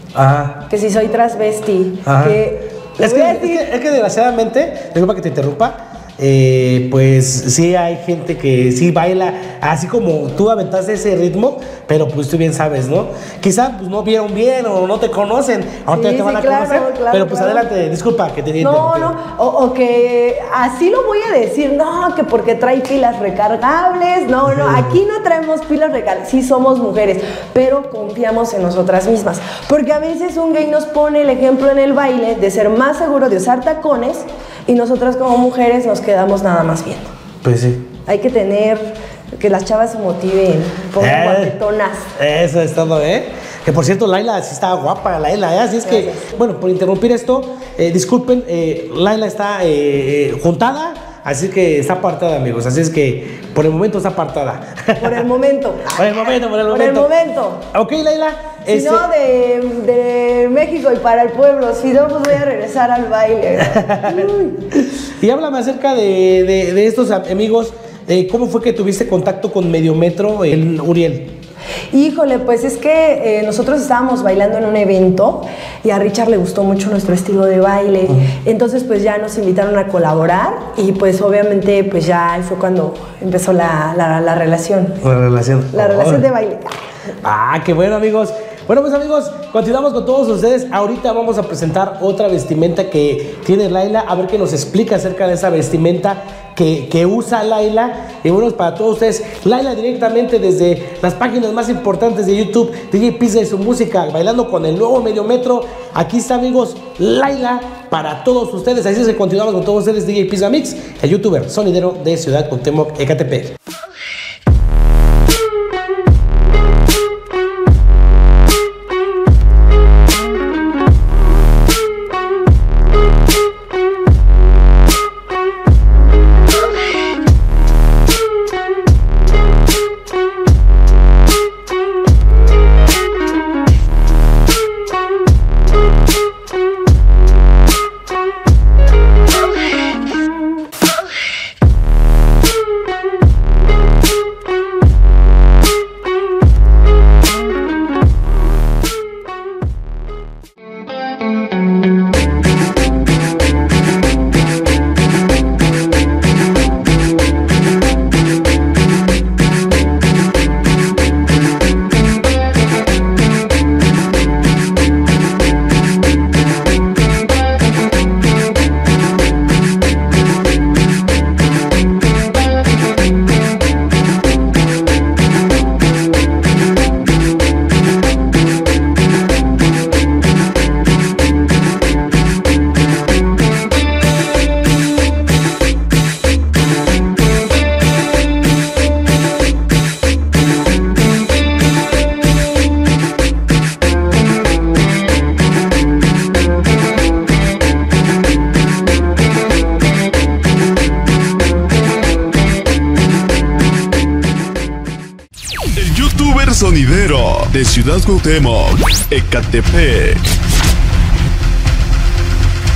Ajá. que si soy transvesti, Ajá. que... le Es que, es, que, es que desgraciadamente, disculpa que te interrumpa, eh, pues sí hay gente que sí baila así como tú aventaste ese ritmo, pero pues tú bien sabes, ¿no? Quizá pues no vieron bien o no te conocen, ahorita Sí, te van sí, a claro, conocer, claro, pero pues claro. adelante, disculpa que te No, interrumpí. no, o, o que así lo voy a decir, no, que porque trae pilas recargables, no, no, aquí no traemos pilas recargables, sí somos mujeres, pero confiamos en nosotras mismas, porque a veces un gay nos pone el ejemplo en el baile de ser más seguro de usar tacones y nosotras como mujeres nos quedamos nada más viendo. Pues sí. Hay que tener, que las chavas se motiven, pongan Eh, guapetonas. Eso es todo, ¿eh? Que por cierto, Laila sí está guapa, Laila, ¿eh? Así es que, bueno, por interrumpir esto, eh, disculpen, eh, Laila está eh, juntada, así que está apartada, amigos. Así es que por el momento está apartada. Por el momento. por el momento, por el Por el momento. momento. Ok, Laila. Si este- no, de, de México y para el pueblo. Si no, pues voy a regresar al baile. Y háblame acerca de, de- de estos am- amigos. eh, ¿Cómo fue que tuviste contacto con Mediometro, el Uriel? Híjole, pues es que eh, nosotros estábamos bailando en un evento y a Richard le gustó mucho nuestro estilo de baile. Entonces, pues ya nos invitaron a colaborar y pues obviamente, pues ya fue cuando empezó la, la- la relación. La relación. La relación de baile. Ah, qué bueno, amigos. Bueno, pues amigos, continuamos con todos ustedes. Ahorita vamos a presentar otra vestimenta que tiene Laila. A ver qué nos explica acerca de esa vestimenta que, que usa Laila. Y bueno, para todos ustedes, Laila directamente desde las páginas más importantes de YouTube, DJ Pizza y su música, bailando con el nuevo medio metro. Aquí está, amigos, Laila para todos ustedes. Así es que continuamos con todos ustedes, DJ Pizza Mix, el youtuber sonidero de Ciudad Cuauhtémoc, Ecatepec. Cuauhtémoc, Ecatepec.